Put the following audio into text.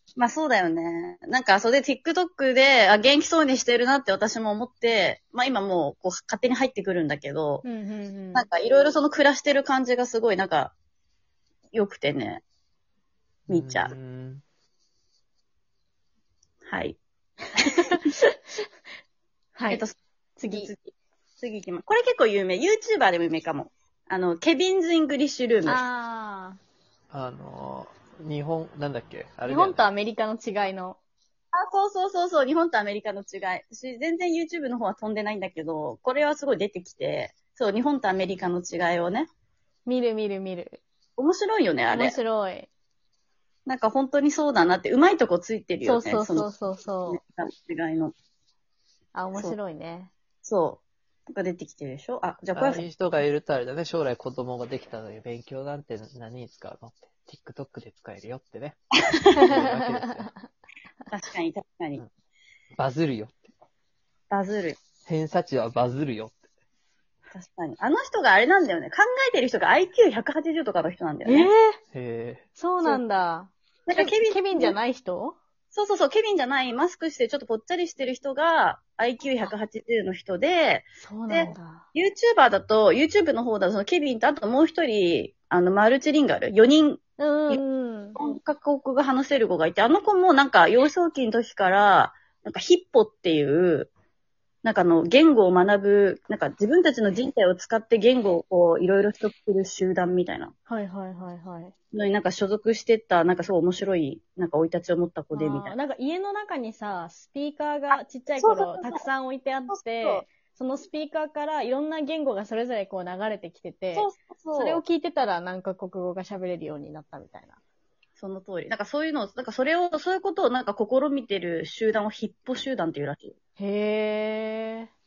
まあ、そうだよね。なんか、それで TikTok で、あ、元気そうにしてるなって私も思って、まあ、今もう、こう、勝手に入ってくるんだけど、うんうんうん。なんか、いろいろその暮らしてる感じがすごい、なんか、良くてね、見ちゃう。んはい。はえっと、次。次。次行きます。これ結構有名。YouTuber でも有名かも。あの、ケビンズ・イングリッシュルーム。ああの、日本、なんだっけああ、日れだよね本とアメリカの違いの。あそうそうそうそう。日本とアメリカの違い。私、全然 YouTube の方は飛んでないんだけど、これはすごい出てきて、そう、日本とアメリカの違いをね。見る見る見る。面白いよね、あ面れ。白い。なんか本当にそうだなって、うまいとこついてるそようね。そうそうそうそそう。の違いの。あ、面白いね。そう。が出てきてるでしょあ、じゃあ、こあれいい人がいるとあれだね、将来子供ができたのに勉強なんて何に使うのって。TikTok で使えるよって ね。そういうわけですよ確かに確かにうん。バズるよって。バズる。偏差値はバズるよって。確かに。あの人があれなんだよね。考えてる人が IQ180 とかの人なんだよえね。ーへそうなんだ。なんかケビン、ケビンじゃいない人そうそうそう、ケビンじゃない、マスクしてちょっとぽっちゃりしてる人が IQ180 の人で、そうなんだ。 YouTuber だと、YouTube の方だとそのケビンとあともう一人、あの、マルチリンガル、4人、うんうんうん。 4カ国語が話せる子がいて、あの子もなんか幼少期の時から、なんかヒッポっていう、なんかあの、言語を学ぶ、なんか自分たちの人体を使って言語をこう、いろいろ取得する集団みたいなはいはいはいはい。のになんか所属してった、なんかすごい面白い、なんか生い立ちを持った子で、みたいあな。ーなんか家の中にさ、スピーカーがちっちゃいそうそう頃そうたくさん置いてあっそうそうそうて、そのスピーカーからいろんな言語がそれぞれこう流れてきてて、そうそうそう。それを聞いてたら何か国語が喋れるようになったみたいな。その通り。なんかそういうのを、なんかそれを、そういうことをなんか試みてる集団をヒッポ集団っていうらしい。へえ。